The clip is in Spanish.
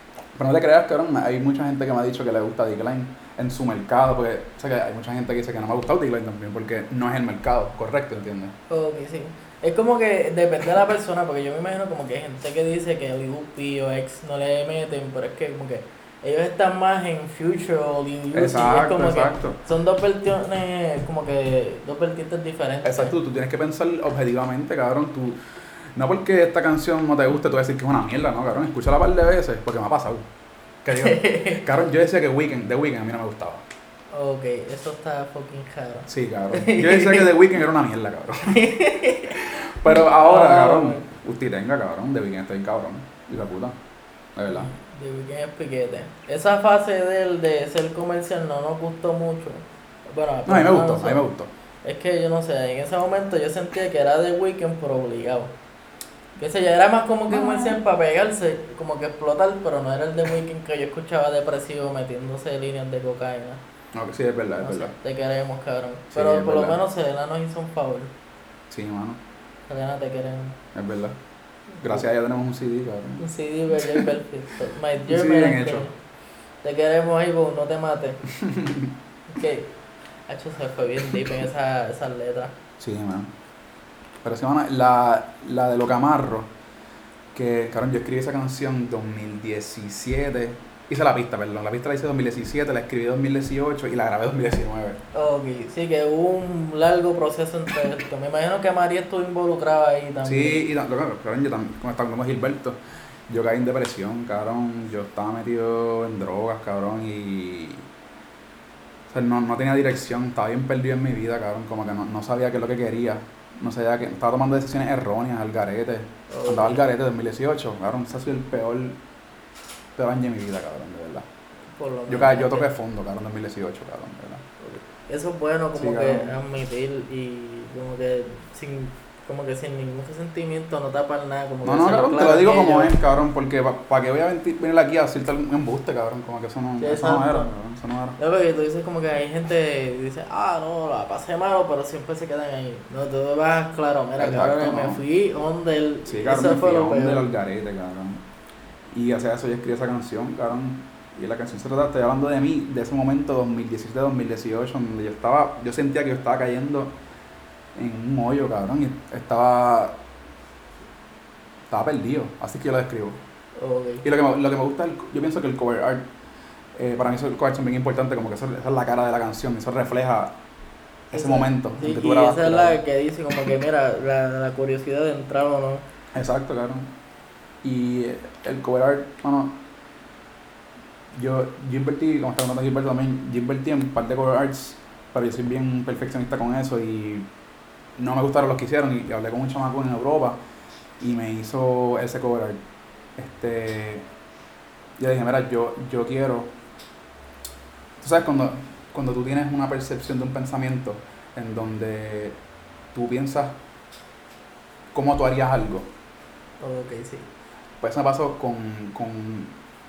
Pero no te creas, cabrón, hay mucha gente que me ha dicho que le gusta Decline en su mercado, porque o sea, que hay mucha gente que dice que no me ha gustado Decline también, porque no es el mercado, correcto, ¿entiendes? Ok, sí. Es como que depende de la persona, porque yo me imagino como que hay gente que dice que Lil Uzi o X no le meten, pero es que como que ellos están más en Future o Uzi. Exacto, como exacto. que son dos versiones, como que dos vertientes diferentes. Exacto, tú tienes que pensar objetivamente, cabrón, tú... No porque esta canción no te guste, tú vas a decir que es una mierda, no, cabrón, escúchala un par de veces, porque me ha pasado. Que digo, cabrón, yo decía que Weekend, The Weeknd a mí no me gustaba. Ok, eso está fucking caro. Sí, cabrón. Yo decía que The Weeknd era una mierda, cabrón. Pero ahora, Ah, cabrón, usted tenga, cabrón, The Weeknd está bien cabrón. Y la puta. De verdad. De Weeknd es piquete. Esa fase de él de ser comercial no nos gustó mucho. Bueno, No, a mí me gustó, a mí me gustó. Es que yo no sé, en ese momento yo sentía que era de Weekend por obligado. Que sé yo, era más como que comercial para pegarse, como que explotar, pero no era el de Weekend que yo escuchaba depresivo metiéndose líneas de cocaína. No, que sí, es verdad, es No sé, verdad. te queremos, cabrón. Sí, pero por lo menos Selena nos hizo un favor. Sí, mano, Selena, te queremos. es verdad. Gracias a ella tenemos un CD, cabrón. Un CD y perfecto. My Un dear CD bien Merengue, hecho. Te queremos, Ivo, no te mates. ok. Hacho se fue bien deep en esa, esas letras. Sí, man. Pero sí, mano, la, la de Locamarro, que, cabrón, yo escribí esa canción en 2017. Hice la pista, perdón. La pista la hice en 2017, la escribí en 2018 y la grabé en 2019. Ok, sí que hubo un largo proceso entre esto. Me imagino que María estuvo involucrada ahí también. Sí, y lo que- yo también, como estaba como Gilberto, yo caí en depresión, cabrón. Yo estaba metido en drogas, cabrón, y. O sea, no, no tenía dirección, estaba bien perdido en mi vida, cabrón. Como que no, no sabía qué es lo que quería. No sabía que. Estaba tomando decisiones erróneas, al garete. Andaba al garete en 2018, cabrón. Ese ha sido el peor, año de mi vida, cabrón, de verdad. Por lo Yo, menos. yo toqué fondo, cabrón, en 2018, cabrón, de verdad. Eso es bueno como Sí, que cabrón. admitir y como que sin como que sin ningún resentimiento, no tapar nada, como No, que no, cabrón, te lo digo como es, cabrón, porque para que voy a venir, venir aquí a decirte un embuste, cabrón, como que eso no, Sí, eso no era, cabrón, eso no era. No, porque tú dices como que hay gente que dice, ah, no, la pasé malo, pero siempre se quedan ahí. No, tú vas claro, mira, Exacto, cabrón, me fui under. Sí, cabrón, eso me fue fui lo cabrón. Y gracias a eso yo escribí esa canción, cabrón. Y la canción se trata, estoy hablando de mí, de ese momento 2017-2018, donde yo estaba, yo sentía que yo estaba cayendo en un hoyo, cabrón, y estaba, estaba perdido, así que yo lo describo. Y lo que me, lo que me gusta, el- yo pienso que el cover art, eh, para mí eso, el cover art es bien importante, como que eso, esa es la cara de la canción, eso refleja ese momento Sí, en que tú y esa es la- que dice como que, mira, la, la curiosidad de entrar o no. Exacto, claro. Y el cover art, bueno, yo, invertí, como está contando Gilberto también, yo invertí en un par de cover arts, pero yo soy bien perfeccionista con eso y no me gustaron los que hicieron y hablé con un chamaco en Europa y me hizo ese cover art. Este, yo dije, mira, yo, yo quiero, tú sabes, cuando, cuando tú tienes una percepción de un pensamiento en donde tú piensas cómo tú harías algo, Ok, sí. Pues me pasó con, con,